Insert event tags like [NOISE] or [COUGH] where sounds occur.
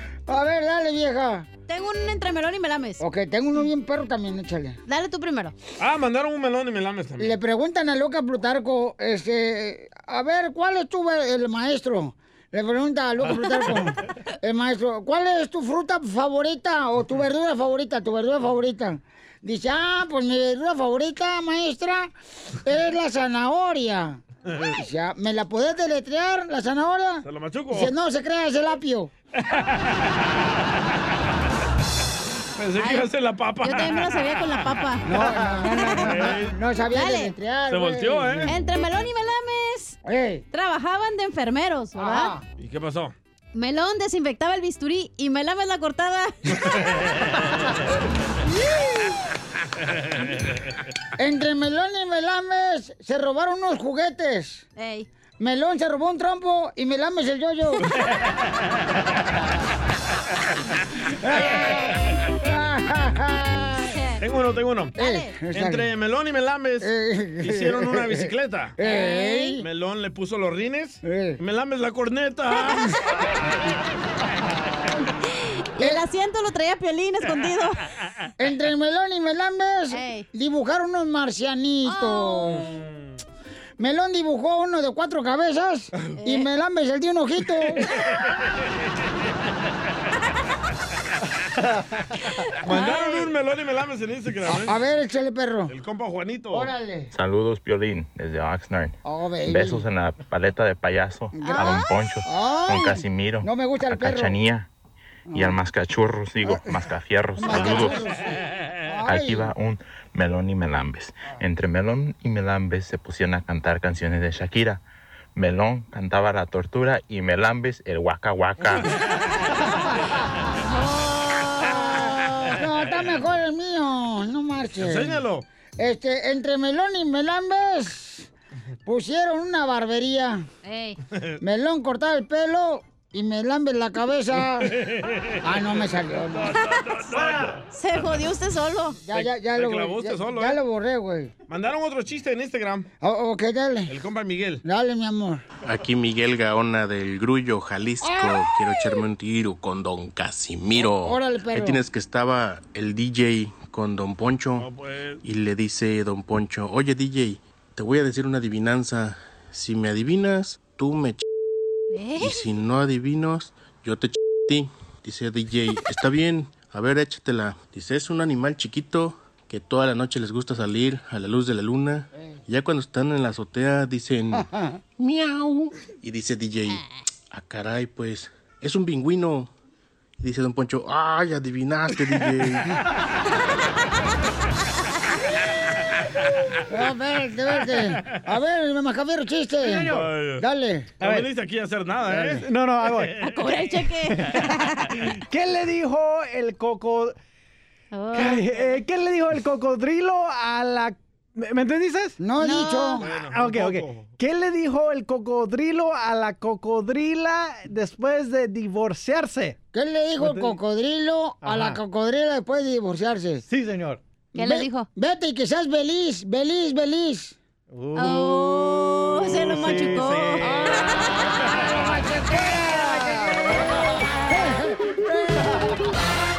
A ver, dale, vieja. Tengo un entre melón y melames. Ok, tengo uno bien perro también, échale. Dale tú primero. Ah, mandaron un melón y melames también. Le preguntan a Lucas Plutarco, este, a ver, ¿cuál es tu ve- el maestro? Le pregunta a Lucas Plutarco, el maestro, ¿cuál es tu fruta favorita o tu verdura favorita, tu verdura favorita? Dice, ah, pues mi verdura favorita, maestra, es la zanahoria. Dice, ah, ¿me la podés deletrear, la zanahoria? ¿Se lo machuco? Dice, no, se crea, es el apio. Pensé que iba a ser la papa. Yo también me lo sabía con la papa. No, no, no, no, no, no sabía Dale. deletrear. Se güey. volteó, ¿eh? Entre melón y melames. Trabajaban de enfermeros, ¿verdad? Ah. ¿Y qué pasó? Melón desinfectaba el bisturí y melames la cortada. Entre Melón y Melames se robaron unos juguetes. Melón se robó un trompo y Melames el yoyo. Tengo uno, tengo uno. Dale. Entre Melón y Melames hicieron una bicicleta. Ey. Melón le puso los rines. y Melames la corneta. [LAUGHS] Y [LAUGHS] el asiento lo traía Piolín escondido. Eh, Entre Melón y Melames dibujaron unos marcianitos. Oh. Melón dibujó uno de cuatro cabezas Eh. y Melames el de un [LAUGHS] ojito. Mandaron un melón y melames en Instagram. ¿eh? A ver, échale perro. El compa Juanito. Órale. Saludos, Piolín, desde Oxnard. Oh, baby. Besos en la paleta de payaso a Don Poncho, Ay. Don Casimiro, No me gusta el a perro. Cachanía y al Mascachurros, digo, Mascafierros. Saludos. Aquí va un melón y melambes. Entre melón y melambes se pusieron a cantar canciones de Shakira. Melón cantaba la tortura y melambes el [LAUGHS] huaca huaca. No, está mejor el mío. No marches. Enséñalo. Este, entre Melón y Melambes pusieron una barbería. Melón cortaba el pelo y Melambes la [LAUGHS] cabeza. Ah, no me salió. no. Se jodió usted solo. Ya, ya, ya Te lo clavó usted ya- solo, ya ¿eh? lo borré, güey. Mandaron otro chiste en Instagram. Oh, ok, dale. El compa Miguel. Dale, mi amor. Aquí Miguel Gaona del Grullo, Jalisco. Quiero echarme un tiro con don Casimiro. Órale, perro. Ahí tienes que estaba el DJ con don Poncho. Y le dice don Poncho, oye DJ, te voy a decir una adivinanza. Si me adivinas, tú me ch... ¿Eh? Y si no adivinas, yo te ch... a ti". [LAUGHS] Dice DJ, está bien, a ver, échatela. Dice, es un animal chiquito que toda la noche les gusta salir a la luz de la luna. Eh. Ya cuando están en la azotea dicen... [LAUGHS] Miau. Y dice DJ, ah, caray, pues, es un pingüino. Y dice Don Poncho, ay, adivinaste, DJ. A ver, de verte. A ver, mi mascafierro, chiste. Ay. Dale. No veniste aquí a hacer nada, ¿eh? No, no, [LAUGHS] ahí voy. ¿Qué le dijo el coco... Ay, eh, ¿Qué le dijo el cocodrilo a la... ¿Me me entendiste? No he No. dicho. Bueno, Ah, ok, un ok. ¿Qué le dijo el cocodrilo a la cocodrila después de divorciarse? ¿Qué le dijo el cocodrilo a la Ajá. cocodrila después de divorciarse? Sí, señor. ¿Qué le dijo? Vete y que seas feliz, feliz, feliz. Oh, se lo machucó. Ah,